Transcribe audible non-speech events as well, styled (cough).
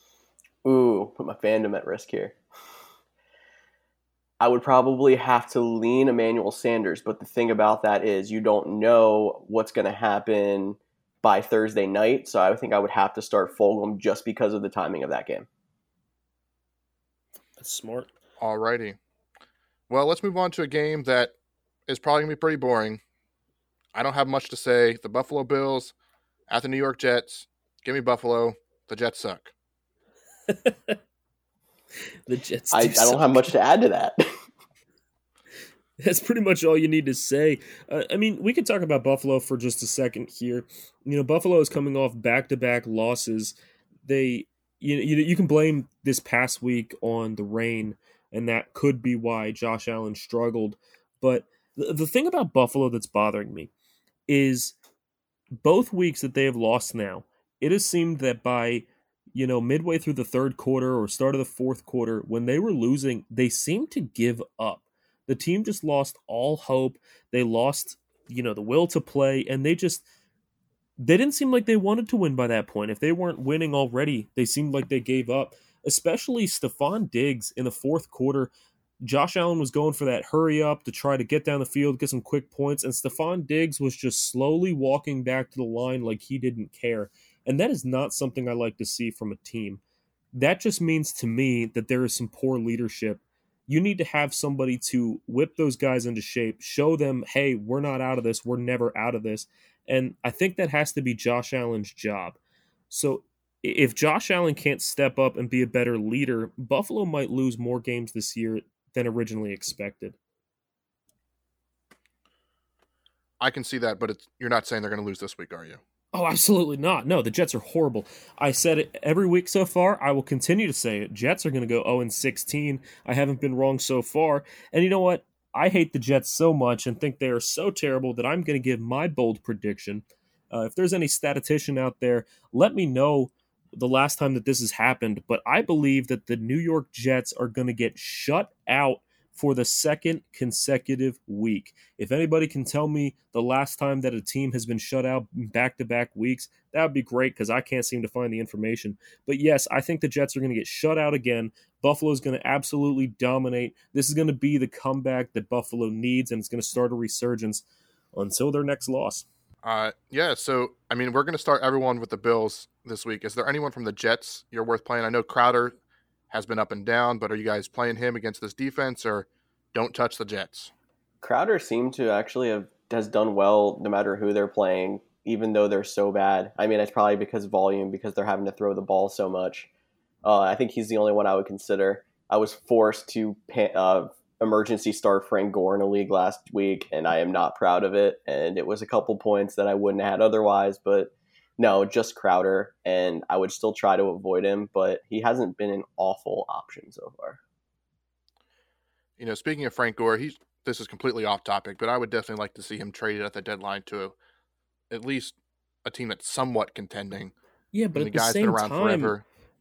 Ooh, put my fandom at risk here. I would probably have to lean Emmanuel Sanders, but the thing about that is you don't know what's going to happen by Thursday night, so I think I would have to start Fulgham just because of the timing of that game. That's smart. All righty. Well, let's move on to a game that is probably going to be pretty boring. I don't have much to say. The Buffalo Bills at the New York Jets. Give me Buffalo. The Jets suck. (laughs) the Jets. Do I, I, don't have much to add to that. (laughs) That's pretty much all you need to say. Uh, I mean, we could talk about Buffalo for just a second here. You know, Buffalo is coming off back to back losses. They, you, you, you can blame this past week on the rain and that could be why Josh Allen struggled. But the, the thing about Buffalo that's bothering me is both weeks that they have lost now, it has seemed that by you know midway through the third quarter or start of the fourth quarter, when they were losing, they seemed to give up. The team just lost all hope. They lost, you know, the will to play, and they just they didn't seem like they wanted to win by that point. If they weren't winning already, they seemed like they gave up especially Stefon Diggs in the fourth quarter. Josh Allen was going for that hurry up to try to get down the field, get some quick points, and Stefon Diggs was just slowly walking back to the line like he didn't care. And that is not something I like to see from a team. That just means to me that there is some poor leadership. You need to have somebody to whip those guys into shape, show them, hey, we're not out of this, we're never out of this. And I think that has to be Josh Allen's job. So if Josh Allen can't step up and be a better leader, Buffalo might lose more games this year than originally expected. I can see that, but you're not saying they're going to lose this week, are you? Oh, absolutely not. No, the Jets are horrible. I said it every week so far. I will continue to say it. Jets are going to go 0 16. I haven't been wrong so far. And you know what? I hate the Jets so much and think they are so terrible that I'm going to give my bold prediction. Uh, if there's any statistician out there, let me know the last time that this has happened. But I believe that the New York Jets are going to get shut out for the second consecutive week. If anybody can tell me the last time that a team has been shut out back to back weeks, that would be great because I can't seem to find the information. But yes, I think the Jets are going to get shut out again. Buffalo is going to absolutely dominate. This is going to be the comeback that Buffalo needs, and it's going to start a resurgence until their next loss. Uh, yeah, so I mean, we're going to start everyone with the Bills this week. Is there anyone from the Jets you're worth playing? I know Crowder has been up and down, but are you guys playing him against this defense or don't touch the Jets? Crowder seemed to actually have has done well no matter who they're playing, even though they're so bad. I mean, it's probably because volume, because they're having to throw the ball so much. Uh, I think he's the only one I would consider. I was forced to uh, emergency start Frank Gore in a league last week, and I am not proud of it. And it was a couple points that I wouldn't have had otherwise, but no, just Crowder, and I would still try to avoid him, but he hasn't been an awful option so far. You know, speaking of Frank Gore, he's this is completely off topic, but I would definitely like to see him traded at the deadline to at least a team that's somewhat contending. Yeah, but at the, the same time, forever.